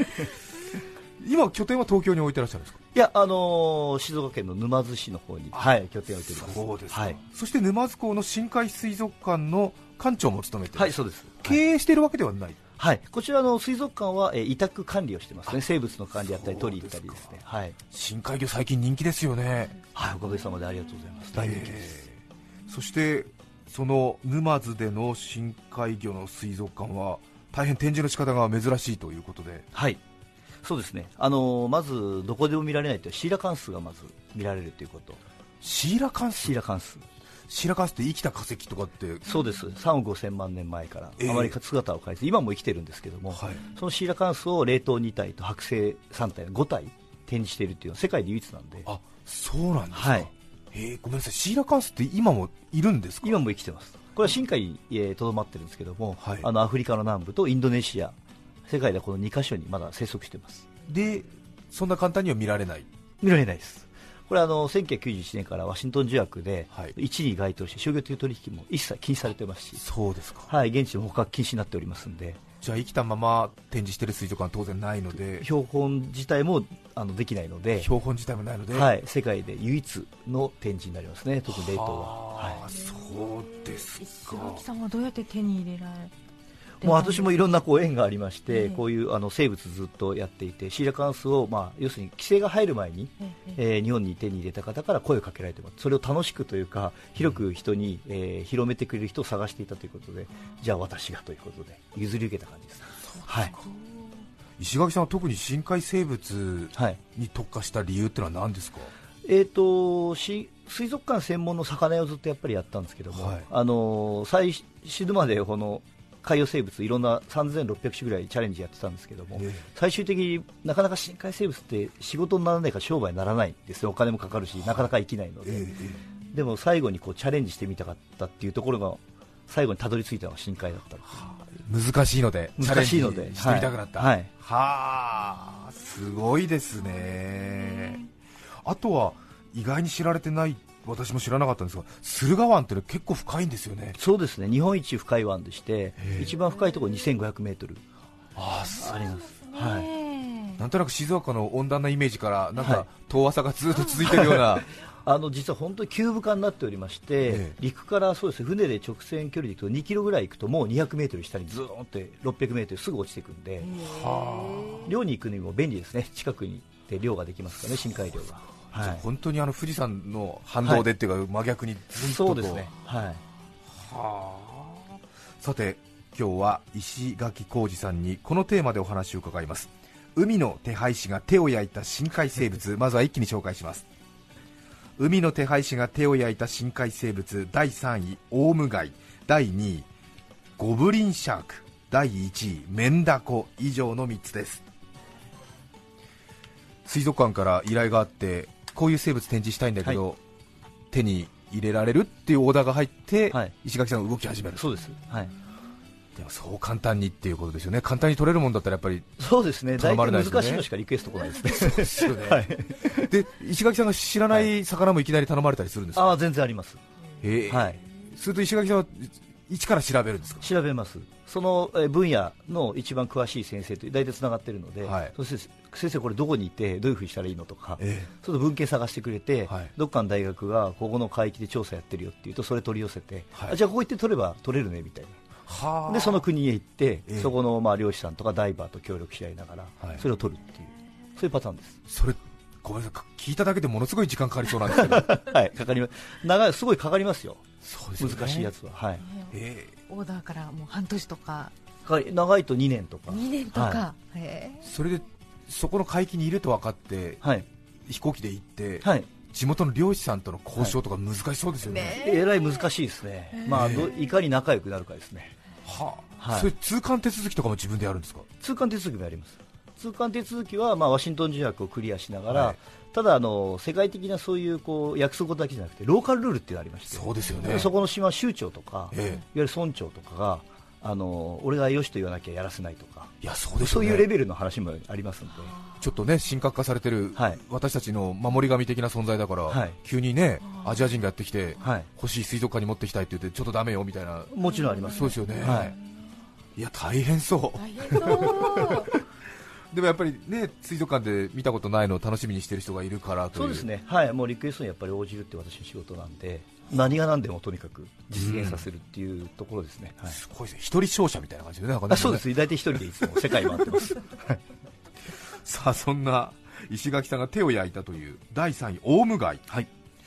今、拠点は東京に置いてらっしゃるんですか、いや、あのー静岡県の沼津市の方に、はい、拠点を置いております。はい。そして沼津港の深海水族館の館長も務めてる、はい、そうです。経営しているわけではない、はい、こちらの水族館は、えー委託管理をしてますね、生物の管理やったり、そう取でりす行かったりですね、はい、深海魚、最近人気ですよね、はい、おかげさまでありがとうございます、大人気です、ええそしてその沼津での深海魚の水族館は大変展示の仕方が珍しいということで、はい、そうですね、あのーまずどこでも見られないという、シーラカンスがまず見られるということ、シーラカンシスーラカンス、シーラカンスって生きた化石とかって、そうです、3億5000万年前からえ、えあまり姿を変えず、今も生きてるんですけども、はいそのシーラカンスを冷凍2体と剥製3体、5体展示しているっていうのは、世界で唯一なんで、あそうなんですか、はいえーごめんなさい、シーラカンスって今もいるんですか、今も生きてます、これは深海にえーとどまってるんですけども、はいあのアフリカの南部とインドネシア、世界ではこの2カ所にまだ生息してます、でそんな簡単には見られない、見られないです、これはあの1991年からワシントン条約で、はい一に該当して商業という取引も一切禁止されてますし、そうですか、はい、現地でも捕獲禁止になっておりますんで、じゃあ生きたまま展示してる水族館は当然ないので、標本自体もあのできないので、標本自体もないので、はい、世界で唯一の展示になりますね、特に冷凍は。あーはそうです石か、垣さんはどうやって手に入れられいもう私もいろんなこう縁がありまして、ええこういうあの生物ずっとやっていて、シーラカンスを、まあ、要するに規制が入る前に、えええー日本に手に入れた方から声をかけられてもらってそれを楽しくというか広く人に、えー広めてくれる人を探していたということでじゃあ私がということで譲り受けた感じですはい、石垣さんは特に深海生物はいに特化した理由ってのは何ですか、えー、とし水族館専門の魚屋をずっとやっぱりやったんですけども、はいあのー最死ぬまでこの海洋生物いろんな3600種ぐらいチャレンジやってたんですけども、ええ最終的になかなか深海生物って仕事にならないから商売にならないんですよお金もかかるし、なかなか生きないので、えでも最後にこうチャレンジしてみたかったっていうところが最後にたどり着いたのが深海だったっていうえ難しいので、難しいのでチャレンジしてみたくなった、はいはいはあ、すごいですね、あとは意外に知られてない、私も知らなかったんですが、駿河湾ってのは結構深いんですよね、そうですね日本一深い湾でして一番深いところ2500メートルああすありますはいねなんとなく静岡の温暖なイメージから、なんはかい遠浅がずっと続いてるような、あの実は本当に急部化になっておりまして、ええ陸からそうですね船で直線距離で行くと2キロぐらい行くともう200メートル下にずーンって600メートルすぐ落ちていくんで、漁に行くにも便利ですね近くにで漁ができますからね深海漁が、はい、本当にあの富士山の反動でっていうか、真逆にずっとこそうですねはいさて今日は石垣浩二さんにこのテーマでお話を 伺います海の手配師が手を焼いた深海生物まずは一気に紹介します海の手配師が手を焼いた深海生物第3位オウムガイ第2位ゴブリンシャーク第1位メンダコ以上の3つです水族館から依頼があってこういう生物展示したいんだけど、手に入れられるっていうオーダーが入って、はい石垣さんが動き始めるそうです、はい、でもそう簡単にっていうことですよね簡単に取れるもんだったらやっぱりそうですね、頼大ま体れないですね難しいのしかリクエスト来ないですね、ですよねはい、で石垣さんが知らない魚もいきなり頼まれたりするんですか、ああ全然あります、へえはい、すると石垣さんは一から調べるんですか調べます、そのえー分野の一番詳しい先生と大体つながってるので、はいそして先生、これどこにいて、どういうふうにしたらいいのとか、ええその文献探してくれて、はいどっかの大学がここの海域で調査やってるよっていうと、それ取り寄せて、はいあじゃあここ行って取れば取れるねみたいはな、あでその国へ行って、ええそこのまあ漁師さんとかダイバーと協力し合いながら、はいそれを取るっていう、そういうパターンです。 それごめんなさい聞いただけでものすごい時間かかりそうなんですけ どはい、かかります長いすごいかかりますよ、そうですよね難しいやつは、はい、えオーダーからもう半年とかかかり長いと2年とか、 2年とはか、へえそれでそこの海域にいると分かってはい、飛行機で行って、はい、地元の漁師さんとの交渉とか難しそうですよね,、えらい難しいですね、まあ、どいかに仲良くなるかですね、はあ、はいそれ通関手続きとかも自分でやるんですか通関手続きもあります、通関手続きは、まあ、ワシントン条約をクリアしながら、はいただあの、世界的なそういうこう約束だけじゃなくて、ローカルルールっていうのがありまして、そうですよねそこの島、州長とか、ええいわゆる村長とかが、あの俺がよしと言わなきゃやらせないとか、いやそうですそよねういうレベルの話もありますので。ちょっとね神格化されてる、はい私たちの守り神的な存在だから、はい急にねアジア人がやってきて、はい欲しい水族館に持ってきたいって言ってちょっとダメよみたいなもちろんあります、そうですよね、、はいや大変そう大変そう でもやっぱりね水族館で見たことないのを楽しみにしてる人がいるからというそうですね、はい、もうリクエストにやっぱり応じるって私の仕事なんで、何が何でもとにかく実現させるっていうところですね、はい、すごいですね一人勝者みたいな感じでねなんかねあそうです、大体一人でいつも世界回ってます、さあそんな石垣さんが手を焼いたという第3位オウムガイ、はい